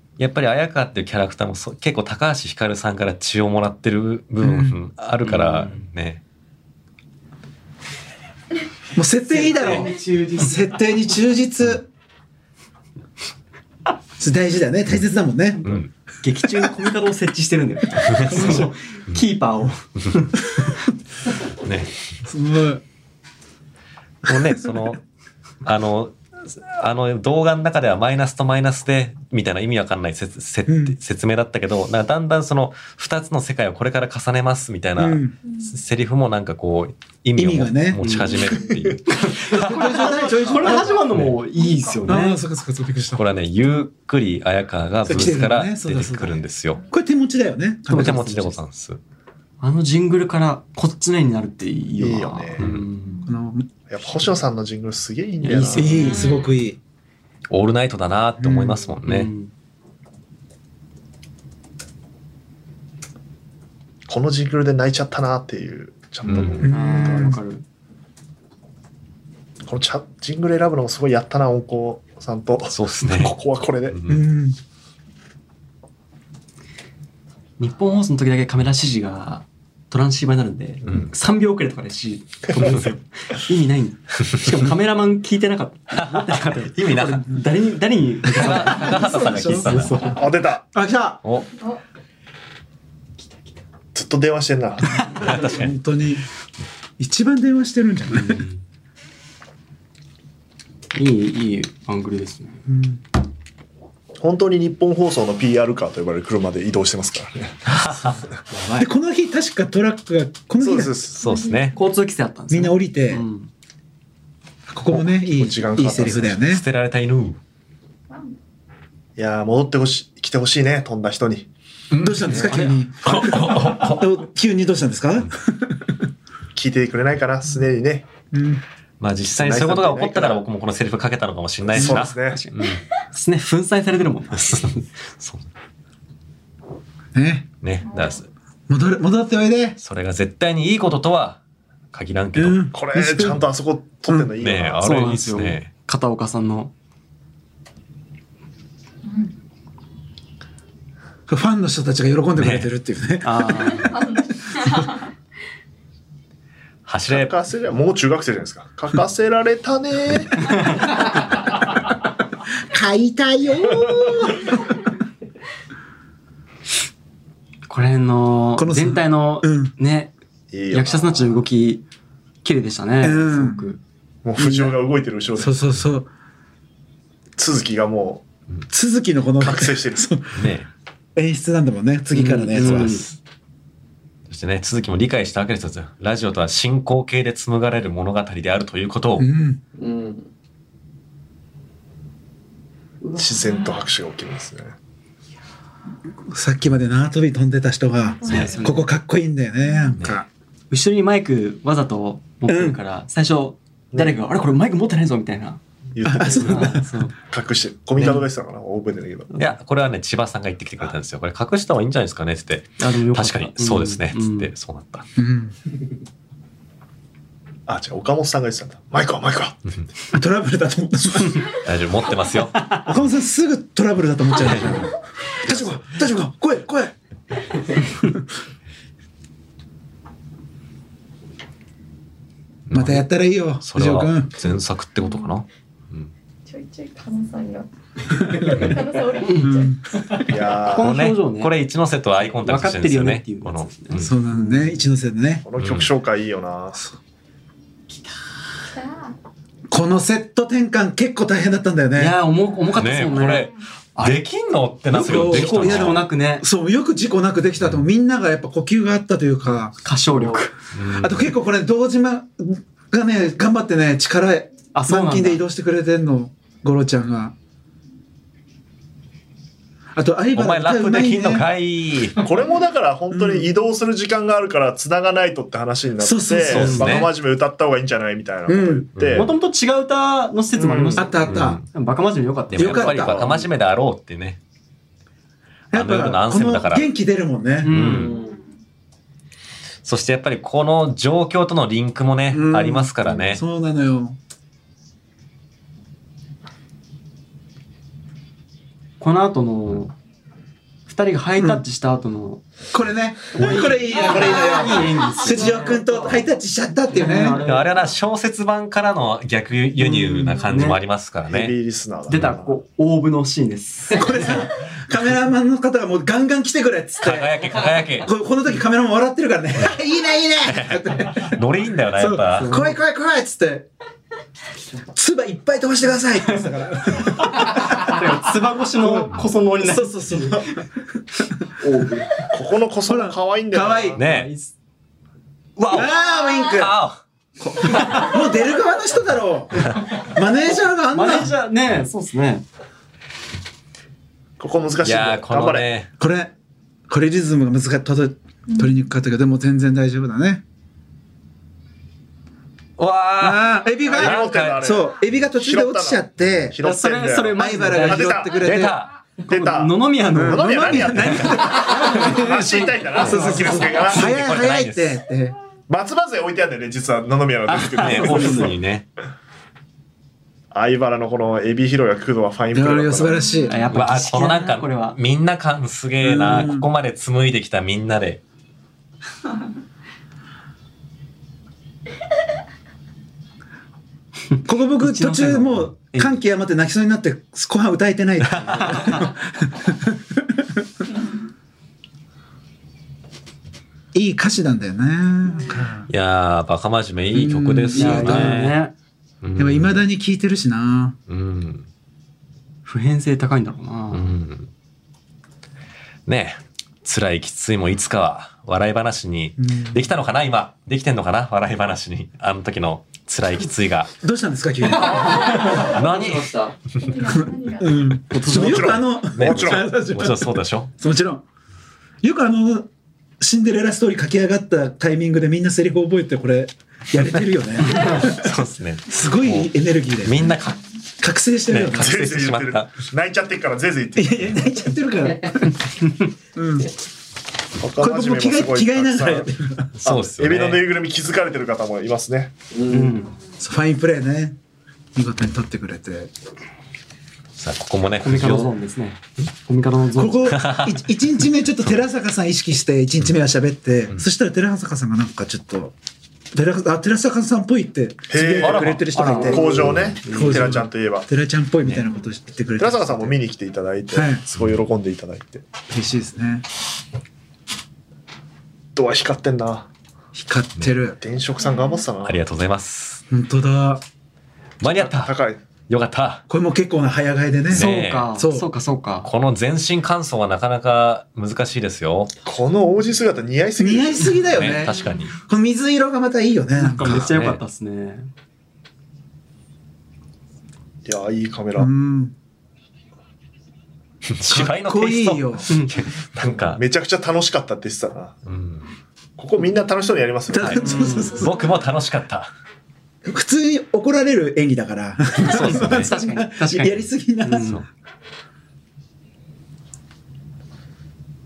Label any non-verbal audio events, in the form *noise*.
やっぱり綾香っていうキャラクターもそう結構高橋ひかるさんから血をもらってる部分あるからね。もう設定いいだろ。設定に忠実。それ大事だよね。大切だもんね。うん。劇中にコミカドを設置してるん *laughs* だよ。そのキーパーを。ね。すごい。もうね、その、あの、あの動画の中ではマイナスとマイナスでみたいな意味わかんないせつせうん説明だったけど、なんかだんだんその2つの世界をこれから重ねますみたいな、うんセリフもなんかこう意味を意味がね持ち始めるっていう、ちょいちょいこれ始まるのもいいですよあねあ、。そっかそっかそっか、びっくりした。これはねゆっくり綾川がブースから出そう来てるのねてくるんですよ。これ手持ちだよね。お手持ちでございます。あのジングルからこっちの絵になるっていいよな。いいよねうんこのやっぱ星野さんのジングルすげえいいんだいよいなっすよいい、すごくいい。オールナイトだなって思いますもんね。うんこのジングルで泣いちゃったなっていうちゃんと、うんあーわかる。このチャジングル選ぶのもすごいやったな音工さんとそうっすね *laughs* ここはこれで、うんうん。日本放送の時だけカメラ指示がトランシーバーになるんで、うん3秒遅れとかで指示飛ぶんです *laughs* よ。意味ないんだしかもカメラマン聞いてなかった。持ってなかったよ *laughs* 意味なかっ誰に、誰に、た。高畑さんが聞いてたんだそうそうあ出たあ、来たおずっと電話してんな本当に。一番電話してるんじゃない、いい、いいアングルですね。本当に日本放送の PR カーと呼ばれる車で移動してますからね。でこの日確かトラックがこのそう日でだすそうです。そうですね。交通規制あったんですみよんな降りて、うんここもねいいいここ時間かかったんですいセリフねだよね捨てられた犬。いやー戻ってほしい、来てほしいね、飛んだ人に。どうしたんですか急 *laughs* にお急にどうしたんですか、聞いてくれないかな、すねにね。うん、まあ実際にそういうことが起こったから僕もこのセリフかけたのかもしれないしそうな。ですね。ですね。粉砕されてるもん *laughs* な。そうねね。だから戻る戻っておいでそれが絶対にいいこととは限らんけど。うん *laughs* これ、ちゃんとあそこ撮ってんのいいよねえ、な。あそうれいないんでですすよね。片岡さんの。ファンの人たちが喜んでくれてるっていうねああ。走書れ。かせりゃ、もう中学生じゃないですか。書かせられ *laughs* たねー。書いたよーこれのこの、全体のうん、ね、いいよな役者さんたちの動き、綺麗でしたね。うんすごく。もう藤尾が動いてる後ろでそう、そうそう続きがも続きのこのう覚醒してる。そうね演出なんだもんね次からのやつうは、んそしてね、続きも理解したわけですよ。ラジオとは進行形で紡がれる物語であるということをう。ん、うん。自然と拍手が起きる *laughs* んですね。さっきまで縄跳び飛んでた人が、そうですよねここかっこいいんだよねなんか、後ろにマイクわざと持ってるから、最初、誰かが、あれこれマイク持ってないぞみたいな。言ってあそうくれるあそう隠してる。コミカドが言ってたのかな覚えてないけど。いや、これはね、千葉さんが言ってきてくれたんですよ。これ隠した方がいいんじゃないですかねってって。あでもよかっ確たかに、そうですね。んつっうて、んそうなった。うんあ、違う、岡本さんが言ってたんだ。マイクはマイクは。トラブルだと思った大丈夫、持ってます *laughs* よ。岡本さんすぐトラブルだと思っちゃうね大丈夫か大丈夫か声声 *laughs* またやったらいいよそれ藤尾は君前作ってことかな。ちょいちょいカナさんが。カナさん俺に言っちゃう。いやこー、の表情ねこれ一ノ瀬とアイコンタクトしてるんですよね。分こかっのてるよねっていうやつですね、うんそうなのね一ノ瀬のねこの曲紹介いいよな。さあこのセット転換結構大変だったんだよいねやー重重かったですねもんこねれ、できんのってなったけど、そうできたこんうです嫌でもよ。なくねそうよく事故なくできたと思うみんながやっぱ呼吸があったというか歌唱力あと結構これ堂島がね頑張ってね力あそうなん満だ勤で移動してくれてんの五郎ちゃんがあと相お前原ラッ歌プうまでいきねんのかい。これもだから本当に移動する時間があるから繋がないとって話になって、そうそうそうそうバカ真面目歌った方がいいんじゃないみたいなこと言って、もともと違う歌の施設もありましあた、ったあった、うんバカ真面目よかったでよもよやかっったぱりバカ真面目であろうってね。やっあの夜のぱアンこセのムだから元気出るもんね、ううんん。そしてやっぱりこの状況とのリンクもねう、んありますからね。そうなのよこの後の二人がハイタッチした後の、これねこれいいよこれいいのよいい演技です辻尾君とハイタッチしちゃったっていうねねあれでもあれはな、小説版からの逆輸入な感じもありますからヘビね。ーリスナーだな出たここオーブのシー *laughs* ンですこれさカメラマンの方がもうガンガン来てくれっつって輝け輝け。ここの時カメラマン笑ってるからね *laughs* いいねいいねノリいいんだよな、やっぱ。来い来い来いっつって唾いっぱい飛ばしてくださいって言ってたからつば越しのこそのりなそうそうそうオーブ。ここのこそ可愛いんだよな。可愛いね。わあウィンあクもう出る側の人だろうマネージャーがあんなマネージャーねそうですねここ難しいんいだやー、よ。こ頑張のれ。ね、これこれリズムが難しい取りにくかったけどでも全然大丈夫だねうわあ。ああエビあれ持がってんだあれそうエビが途中で落ちちゃって拾ってんだよ。それそれ前原が拾ってくれて出た出た。野飲々宮のみは何やってんだよ。足痛いんだな、そうそう鈴木亮介がな。早い早いってって松葉杖置いてあるんだよね、実は野々宮のですけどね、 *laughs* オフィスにね。相原のこのエビ拾いが来るのはファインプいレーやだっいたやな素晴らしいあやっうわぱあ儀式このなんだかなこれはみんな感すげえなうんここまで紡いできたみんなでここ僕途中もう一ノ瀬の歓喜余って泣きそうになって後半歌えてない *laughs* っていういい歌詞なんだよね。なんかいやー、バカ真面目いい曲ですようんいやね。ね。でも未だに聴いてるしな。うん。普遍性高いんだろうな。うん。ねえ。辛いきついもいつかは笑い話にうんできたのかな今できてんのかな笑い話にあの時の辛いきついがどうしたんですか急に。何来ました。何がうん。よくあの、ねもちろんもちろんそうでしょもちろん。よくあの、シンデレラストーリー書き上がったタイミングでみんなセリフ覚えてこれ、やれてるよね。 *laughs* そうですねすごいエネルギーで。みんなか覚醒してるよねね。覚醒ぜいしぜていし言まっってるた。泣いちゃってっからぜいぜいい言ってやいや、 *laughs* 泣いちゃってるから。うん。る。これ僕も着替え、着替えながらやっててるから。そうですエよビのぬねいぐるみ気づかれてる方もいますね。うん。そうファインプレーね。見事に取ってくれて。さあここもねコミカドゾーンですね。コミカドのゾーこン。こ、い一日目ちょっと寺坂さん意識して、一日目は喋って、そしたら寺坂さんがなんかちょっと、寺あ寺坂さんっぽいって、つぶやいてくれてる人がいて、工場ね工場。寺ちゃんといえば。寺ちゃんっぽいみたいなことを言ってくれて、寺坂さんも見に来ていただいてはい、すごい喜んでいただいて。嬉しいですね。ドア光ってんな。光ってる。電飾さん頑張ってたなあり。がとうございます本当だ。間に合った高い。よかったこれも結構な早替えでね。そそうか。そうそうか、そうか。この全身感想はなかなか難しいですよこの王子姿似合いすぎる似合いすぎだよね。確かにこの水色がまたいいよね。ななんんかか。めっちゃ良かったですね。いや、いいカメラう。ん。芝居かのっこテいイいス *laughs* トよ。なんか、めちゃくちゃ楽しかったって言ってたな。うん、ここみんな楽しそうにやりますよね。たそうそうそう僕も楽しかった普通に怒られる演技だから。そうですね確かに。確かに。やりすぎな。うんそう